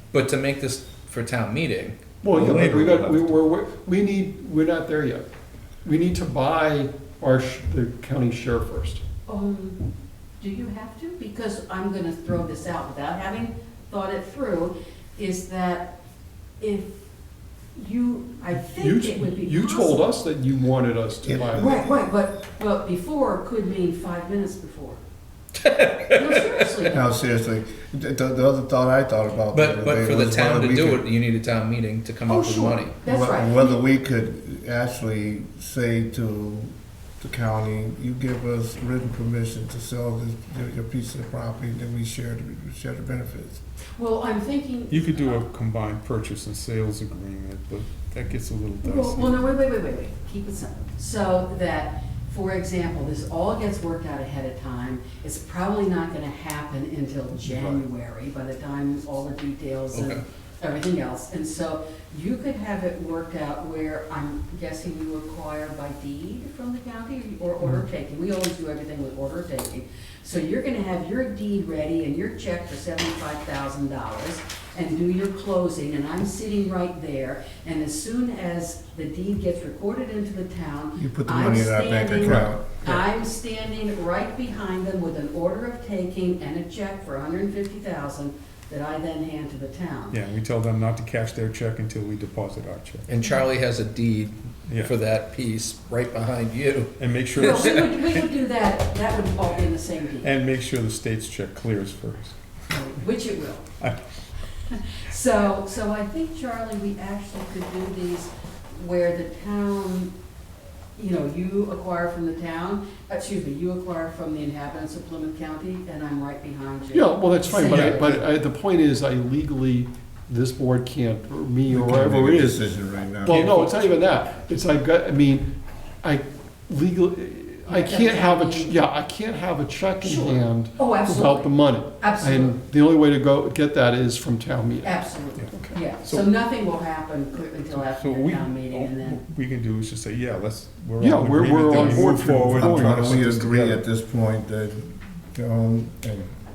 But to make this for town meeting, Well, yeah, but Later we we'll got, have we, to- we're, we're- we need, we're not there yet. We need to buy our, sh- the county share first. Um, do you have to? Because I'm gonna throw this out without having thought it through, is that if you, I You, think t- it would be possible. you told us that you wanted us to buy. it. Right, right, but, but before could mean five minutes before. No, seriously. No, seriously, the, the the other thought I thought about. but, other but day for the was town whether to we do could- it, you need a town meeting to come Oh, up with sure, money. that's whe- right. Whether we could actually say to the county, you give us written permission to sell this, your, your piece of property, then we share, the we share the benefits. Well, I'm thinking, You could do a combined purchase and sales agreement, but that gets a little well, well, no, dicey. wait, wait, wait, wait, wait, keep it simple. So that, for example, this all gets worked out ahead of time. It's probably not gonna happen until January, by the time all the details Okay. and everything else. And so you could have it worked out where I'm guessing you acquire by deed from the county or order of taking. We always do everything with order of taking. So you're gonna have your deed ready and your check for seventy-five thousand dollars and do your closing, and I'm sitting right there. And as soon as the deed gets recorded into the town. You put the I'm money in our bank standing- account. I'm standing right behind them with an order of taking and a check for $150,000 that I then hand to the town. Yeah, we tell them not to cash their check until we deposit our check. And Charlie has a deed Yeah. for that piece right behind you. And make sure, No, we would, we would do that, that would all be in the same deed, and make sure the state's check clears first. which it will. So, so I think, Charlie, we actually could do these where the town, you know, you acquire from the town, excuse me, you acquire from the inhabitants of Plymouth County, and I'm right behind you. Yeah, well, that's fine, but I, Yeah. but I, the point is, I legally, this board can't, or me or We can't whoever make it a is. Decision right now. Well, no, it's not even that. It's I've got, I mean, I legally, I can't have a, ch- yeah, I can't have a check in Sure. hand Oh, without the absolutely, money. absolutely, And the only way to go, get that is from town meeting. absolutely. Okay. Yeah, So- so nothing will happen cl- until So after the we, town meeting what and then, we can do is just say, yeah, let's, we're Yeah, all in we're- agreement we're that on we board move for- forward for and it. try How to do put we this agree at together. this point that Joan and